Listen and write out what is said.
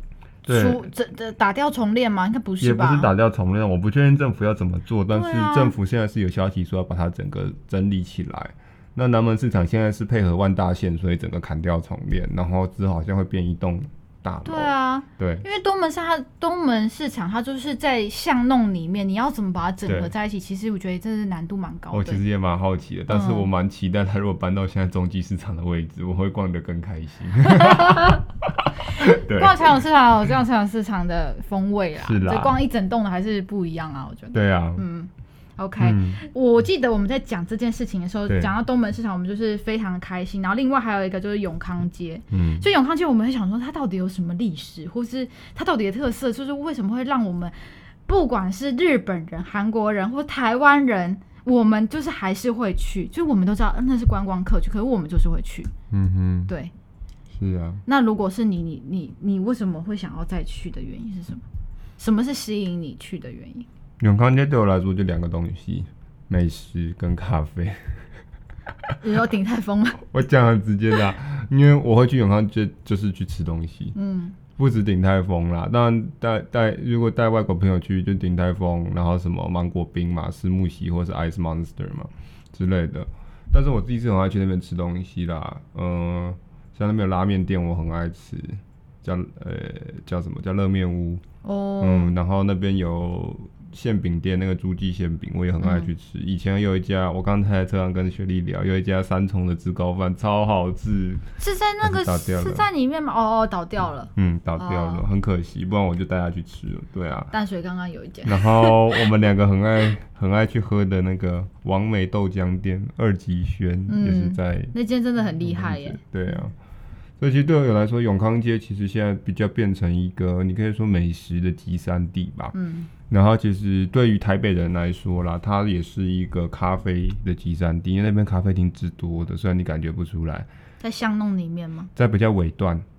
对除整的打掉重练吗？应该不也是不吧？是打掉重练，我不确定政府要怎么做，但对啊是政府现在是有消息说要把它整个整理起来。那南门市场现在是配合万大线，所以整个砍掉重练，然后之后好像会变一栋大楼。对啊，对，因为东门上它东门市场，它就是在巷弄里面，你要怎么把它整合对在一起？其实我觉得真是难度蛮高我其的。实也蛮好奇的，但是嗯我蛮期待它如果搬到现在中继市场的位置，我会逛得更开 心。对，逛传统市场有这样传统市场的风味啦，是啦就逛一整栋的还是不一样啊，我觉得。对啊，嗯，OK，嗯，我记得我们在讲这件事情的时候，对讲到东门市场，我们就是非常开心。然后另外还有一个就是永康街，嗯，就永康街，我们会想说它到底有什么历史，或是它到底的特色，就是为什么会让我们不管是日本人、韩国人或台湾人，我们就是还是会去，就我们都知道、嗯那是观光客去，可是我们就是会去。嗯哼，对，是啊，那如果是你，你你你为什么会想要再去的原因是什么？什么是吸引你去的原因？永康街对我来说就两个东西，美食跟咖啡。你有鼎泰丰吗？ 我讲的直接的啊、因为我会去永康街，就是去吃东西，嗯不止鼎泰丰啦。当然带带如果带外国朋友去，就鼎泰丰，然后什么芒果冰嘛、石木喜或是 Ice Monster 嘛之类的。但是我自己是很爱去那边吃东西啦，嗯、像那边有拉面店，我很爱吃，叫呃叫什么叫热面屋，哦，嗯，然后那边有馅饼店，那个朱记馅饼我也很爱嗯去吃。以前有一家，我刚才在车上跟雪莉聊，有一家三重的自高饭超好吃，是在那个还是倒掉了是在里面吗？哦哦，倒掉了。嗯，倒掉了，哦很可惜，不然我就带她去吃了。对啊，淡水刚刚有一间，然后我们两个很爱很爱去喝的那个王美豆浆店二级轩、也是嗯在那间真的很厉害耶。对啊，所以其实对我来说，永康街其实现在比较变成一个你可以说美食的集散地吧。嗯然后其实对于台北人来说啦，它也是一个咖啡的集散地，因为那边咖啡厅之多的，虽然你感觉不出来，在巷弄里面吗？在比较尾段，